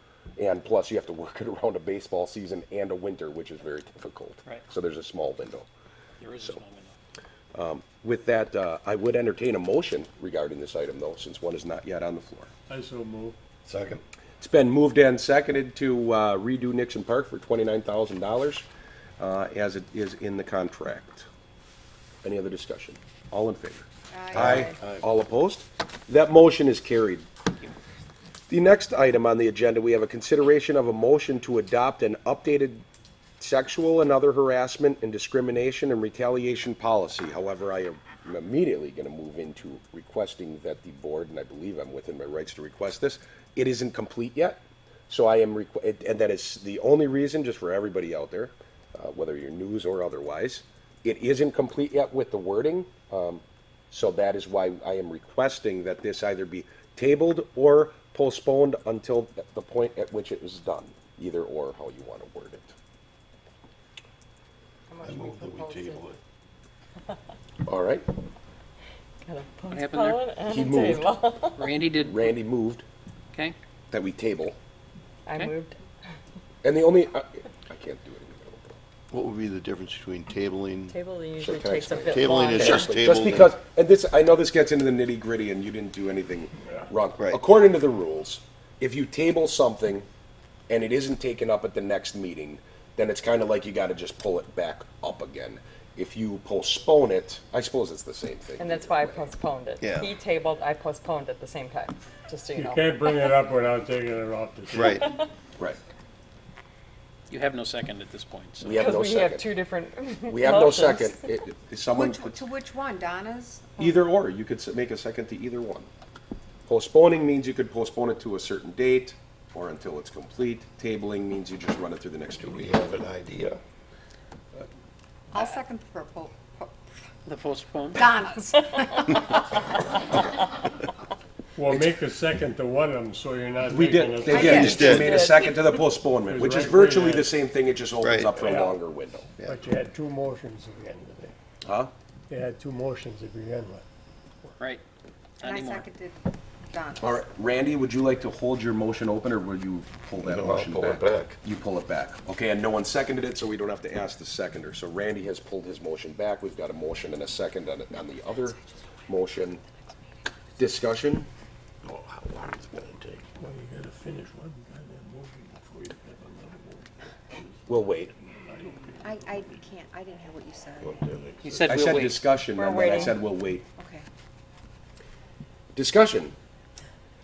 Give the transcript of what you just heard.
And plus, you have to work it around a baseball season and a winter, which is very difficult. Right. So there's a small window. There is no window. With that, uh, I would entertain a motion regarding this item, though, since one is not yet on the floor. I so move. Second. It's been moved and seconded to uh, redo Nixon Park for twenty-nine thousand dollars, uh, as it is in the contract. Any other discussion? All in favor? Aye. All opposed? That motion is carried. The next item on the agenda, we have a consideration of a motion to adopt an updated sexual and other harassment and discrimination and retaliation policy. However, I am immediately going to move into requesting that the board, and I believe I'm within my rights to request this, it isn't complete yet. So I am, requ- it- and that is the only reason, just for everybody out there, uh, whether you're news or otherwise, it isn't complete yet with the wording. Um, so that is why I am requesting that this either be tabled or postponed until the point at which it is done, either or how you want to word it. I move that we table it. All right, What happened there? He moved. Randy did, Randy moved okay, that we table, I Okay. moved. and the only, I I can't do it. What would be the difference between tabling? Table Sure, usually can I takes a explain? bit Tabling longer. is just tabled. Just because, and this, I know this gets into the nitty gritty and you didn't do anything wrong. Right. According to the rules, if you table something and it isn't taken up at the next meeting, then it's kind of like you got to just pull it back up again. If you postpone it, I suppose it's the same thing. And that's why I postponed it. Yeah. He tabled, I postponed at the same time, just so you You know. can't bring it up without taking it off the table. Right, Right. you have no second at this point, so. We have Because no we have two second. different We have no motions. second. It- it- Someone, Which, to which one, Donna's? either or, you could s- make a second to either one. Postponing means you could postpone it to a certain date or until it's complete. Tabling means you just run it through the next two we weeks. have an idea. I'll second the purple, pu- The postpone, Donna's. Well, make a second to one of them, so you're not We making did, it. they I did. just They did. made a second to the postponement, which is virtually the same thing, it just opens Right. up for a Yeah. longer window. But you had two motions at the end of it. Huh? You had two motions to begin with. right, not And I anymore. seconded Donna's. All right, Randy, would you like to hold your motion open, or will you pull that No, I'll motion back? pull it back. You pull it back. Okay, and no one seconded it, so we don't have to ask the seconder. So Randy has pulled his motion back. We've got a motion and a second on, on the other motion. Discussion? Oh, how long it's gonna take. Well, you gotta finish one goddamn motion before you have another motion. We'll wait. I, I can't, I didn't hear what you said. What did it- He said I we'll said wait. discussion, We're and then I waiting. said we'll wait. Okay. Discussion?